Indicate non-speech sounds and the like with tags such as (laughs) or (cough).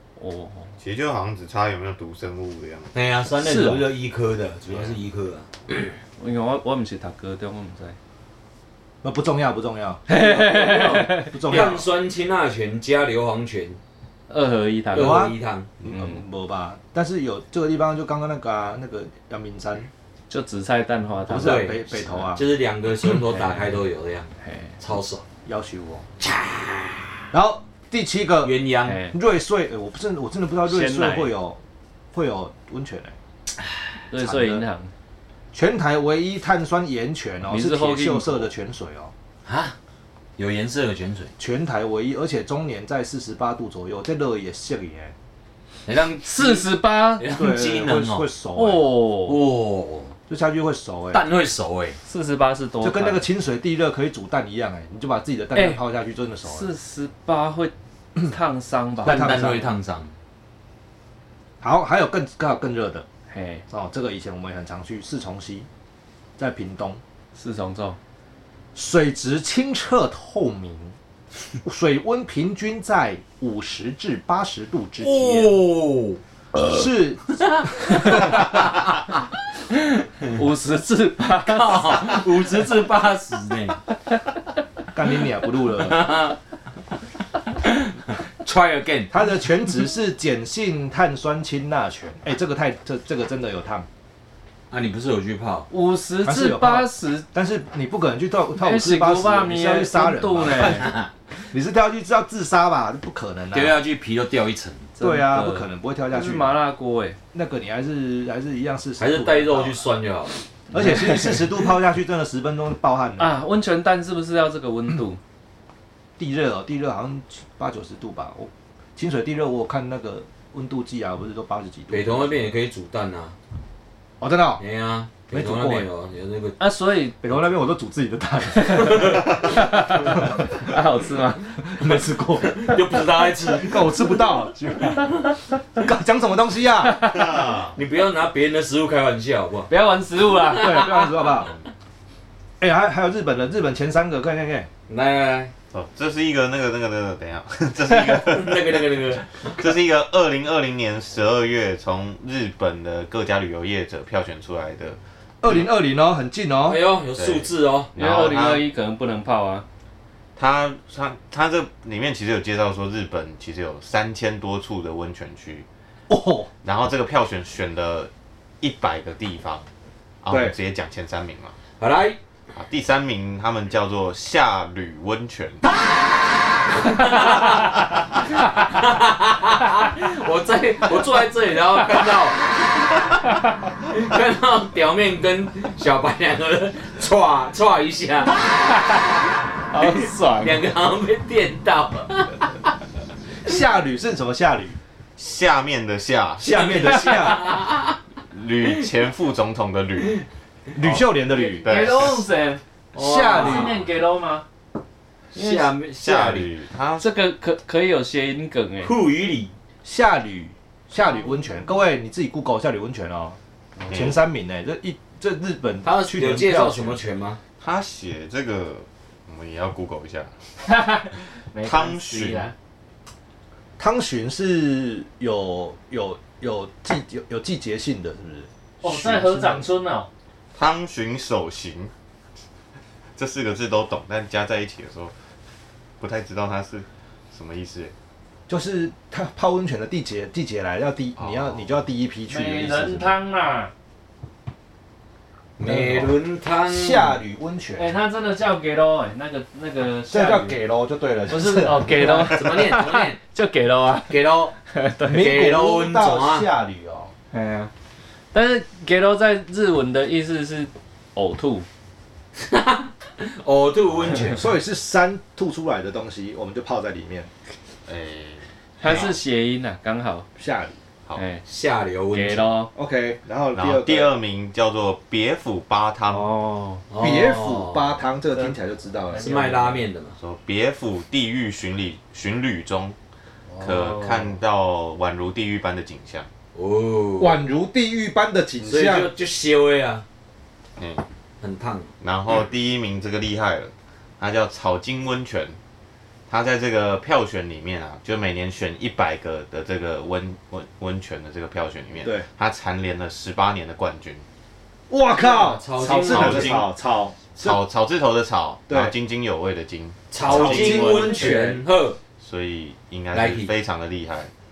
哦，其实就好像只差有没有读生物的样子。哎呀，三类啊是主哦要医科的，主要是医科啊。因为我我唔是读高中，我唔知。那不重要，不重要，不重要碳。酸氢钠泉加硫磺泉，二合一堂二有啊合一汤，嗯，没吧？但是有这个地方，就刚刚那个啊，那个阳明山，就紫菜蛋花汤不，是啊对北北投啊，就是两个水龙头打开都有这样，嗯嘿，超爽。要求我。然后第七个鸳鸯，嘿，瑞穗，欸我不是我真的不知道瑞鲜穗奶会有会有温泉诶、瑞穗银行，全台唯一碳酸盐泉哦，明是治后铁进锈色的泉水哦，啊，有颜色的泉水，全台唯一，而且终年在四十八度左右，这热也泻 (laughs) 耶，你让四十八你对让，机会能会哦，熟欸，哦，哦，就下去会熟哎，蛋会熟哎，四十八是多就碳，哦跟那个清水地热可以煮蛋一样哎，你就把自己的蛋哎泡下去，真的熟了。四十八会烫伤吧？会蛋烫伤蛋会烫伤，好，还有更更更热的嘿，哦，这个以前我们也很常去四重溪，在屏东，四重奏，水质清澈透明， (laughs) 水温平均在五十至八十度之间，哦，是五十至八，靠，五十至八十呢干你鸟不录了。 ，try again，它的全值是碱性碳酸氢钠泉，哎、这个太这这个真的有烫，啊，你不是有去泡？五十还是至有泡八十，但是你不可能去跳跳舞哎四八十，吧你是要去杀人度吧？呢？ (laughs) 你是跳下去是要自杀吧？不可能掉啊！下去皮都掉一层，对啊，真的不可能不会跳下那去是。麻辣锅哎，那个你还是还是一样是还是带肉去，涮就好了。啊而且是四十度泡下去，真的十分钟爆汗了。啊，温泉蛋是不是要这个温 (laughs) 度？地热哦，地热好像八九十度吧。我清水地热，我有看那个温度计啊，不是都八十几度？ (laughs) 北投那边也可以煮蛋啊，哦，真的、哦，哎呀，没北煮投过那边有有那个啊，所以 (laughs) 北投那边我都煮自己的蛋， (laughs) 啊，好吃吗？没吃过， (laughs) 又不知道在吃，但我吃不到。讲讲什么东西呀、啊？你不要拿别人的食物开玩笑，好不好？不要玩食物 (laughs) 啦。对，不要说好不好？哎、还还有日本的，日本前三个，看看看，来来哦，这是一个那个那个那个，等一下， (laughs) 这是一个来，那个那个那 (laughs) 个，这是一个二零二零年十二月从日本的各家旅游业者票选出来的，二零二零哦，很近哦哎。呦，有数字哦，因为然二后零二它一可能不能泡啊，它它它这里面其实有介绍说，日本其实有三千多处的温泉区，哦，然后这个票选选了一百个地方，啊，我对们直接讲前三名嘛。好来， (laughs) 啊，第三名他们叫做夏吕温泉，我在我坐在这里，然后看到 (laughs) 看到表面跟小白两个人 (laughs) 歘歘一下，好爽两个好像被电到了，下旅是什么下旅？下面的下，下面的下，吕前副总统的吕，吕秀莲的吕，对 Get on 噻，下是旅念 Get on 吗？因为下面夏下雨吕，他这个可可以有谐音梗哎，护鱼里下旅下旅温泉，各位你自己 Google 下旅温泉哦。嗯前三名呢，这一这日本他去有年介绍票什么泉吗？他写这个，我们也要 Google 一下，没汤关系寻啦汤寻是有有有季有有季节性的，是不是？哦，在河长村哦，汤寻手行，这四个字都懂，但加在一起的时候，不太知道它是什么意思。就是它泡温泉的季节季节来要第哦你要你就要第一批去的美意思是人不是。汤啊啦，美伦汤下旅温哎、泉，他真的叫给喽，哎，那个那个这下叫雨给喽就对了，不是哦，给喽 (laughs) 怎么念？怎么念？就给喽啊，给喽，名给古喽屋温总到啊，下旅哦，哎呀、但是给喽在日文的意思是呕吐，呕吐哦温泉。所以是山吐出来的东西，我们就泡在里面哎、它是谐音啊，刚好，下旅。好哎、下流温给泉。喽， OK，然后第然后二第第二二名叫做别府八汤，哦，别府八汤，这个听起来就知道了。哦是卖拉面的嘛？说别府地狱巡礼巡旅中，可看到宛如地狱般的景象。哦，宛如地狱般的景所以就象，就修的啊，嗯，很烫。然后第一名这个厉害了，它叫草金温泉，它在这个票选里面啊，就每年选一百个的这个温温温泉的这个票选里面，对，它蝉联了十八年的冠军。我靠，草草字头的金草草，草草字头的草，对然后津津有味的津，草金金温温泉，呵，所以应该是非常的厉害。